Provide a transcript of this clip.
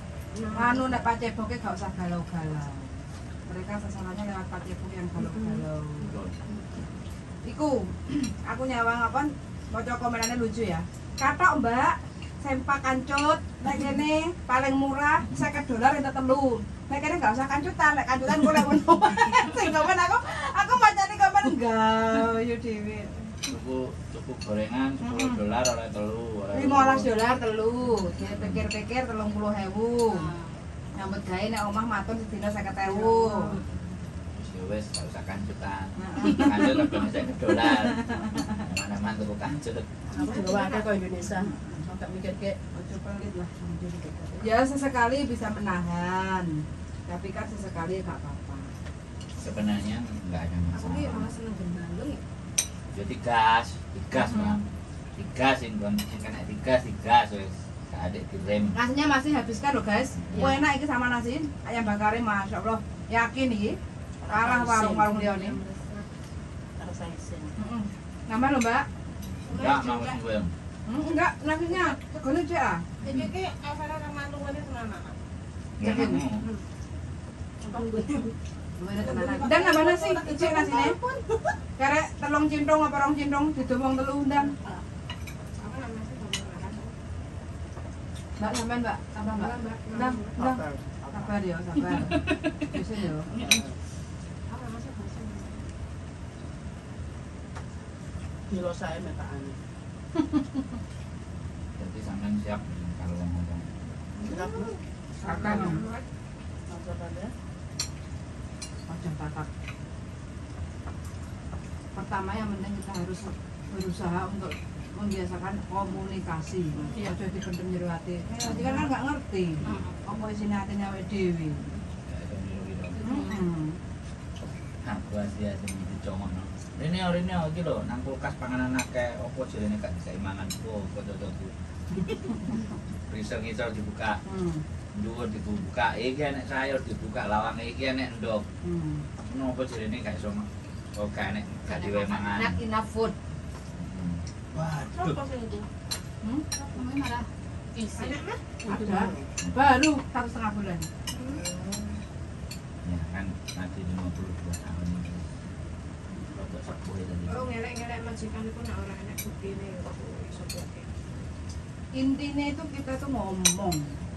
Anu nek Pak Ceboke gak usah galau-galau. Mereka sesamanya lewat Pak Cebok yang galau-galau. Betul. Iku, aku nyawang apa? Maca komenannya lucu ya. Kata Mbak, sempak kancut, nek kene paling murah 50 dolar entuk telu. Nek kene gak usah kancutan, nek kancutan golek ngono. Sing komen aku, aku macane komen enggak, yo dhewe. Tuku tuku gorengan 10 Mm-mm. dolar oleh telu. oleh 15 dolar telu, dia pikir-pikir 30.000. Nah, Nyambut gawe nek omah matur sedina 50.000. Terus ya wes gak usah kancutan. Kancut tapi bisa ke dolar. Mana-mana tuku kancut. Aku juga wae kok Indonesia. Enggak mikir ke Ojo pelit lah. Ya sesekali bisa menahan. Tapi kan sesekali gak apa-apa. Sebenarnya nggak ada aku masalah. malah seneng gembalung ya. Jadi gas, digas mah. Digas yang kon yang kena digas, digas wes. Gak ada direm. Nasinya masih habiskan loh guys. Iya. Wah enak iki sama nasi. Ayam bakarnya masya Allah. Yakin iki. Kalah warung-warung liya nih. harus saya sen. Mm-mm. Nambah loh mbak. Enggak mau sih Hmm, enggak nasinya. Segone cek ah. Iki ki efek nang mantung ini tenan apa? Enggak mau. Apa gue? Gimana tenanan. Dan nambah nasi. Cek nasinya. Karek telung cintong apa rong cintong didomong telu undang. Apa? Mbak sampean mbak. Tambah mbak. Ndang, ndang. Sabar ya, sabar. Bisa ya. Apa? Kilo saya metaan. Jadi sampean siap kalau ngomong. Bu. Akan. Macam kakak. Pertama yang penting kita harus berusaha untuk membiasakan komunikasi. Iya. Ojo dipendem jero ati. Nanti kan nggak ngerti. Apa isine atine awake dhewe. Heeh. Aku asia sing dicongokno. Rene rene iki lho nang kulkas panganan akeh opo jarene gak bisa mangan oh foto-foto. Freezer ngisor dibuka, Hmm. dhuwur dibuka, iki enek sayur dibuka, lawang iki enek endok. Hmm. Ngopo jarene gak iso Oh, gak enek gak diwe mangan. Not enough food. Hmm. Waduh. Hmm? Kamu malah isi. Ada. Baru satu setengah bulan. Ya kan tadi 52 tahun itu. majikan itu nak orang enak aku iso buatnya intinya itu kita tuh ngomong.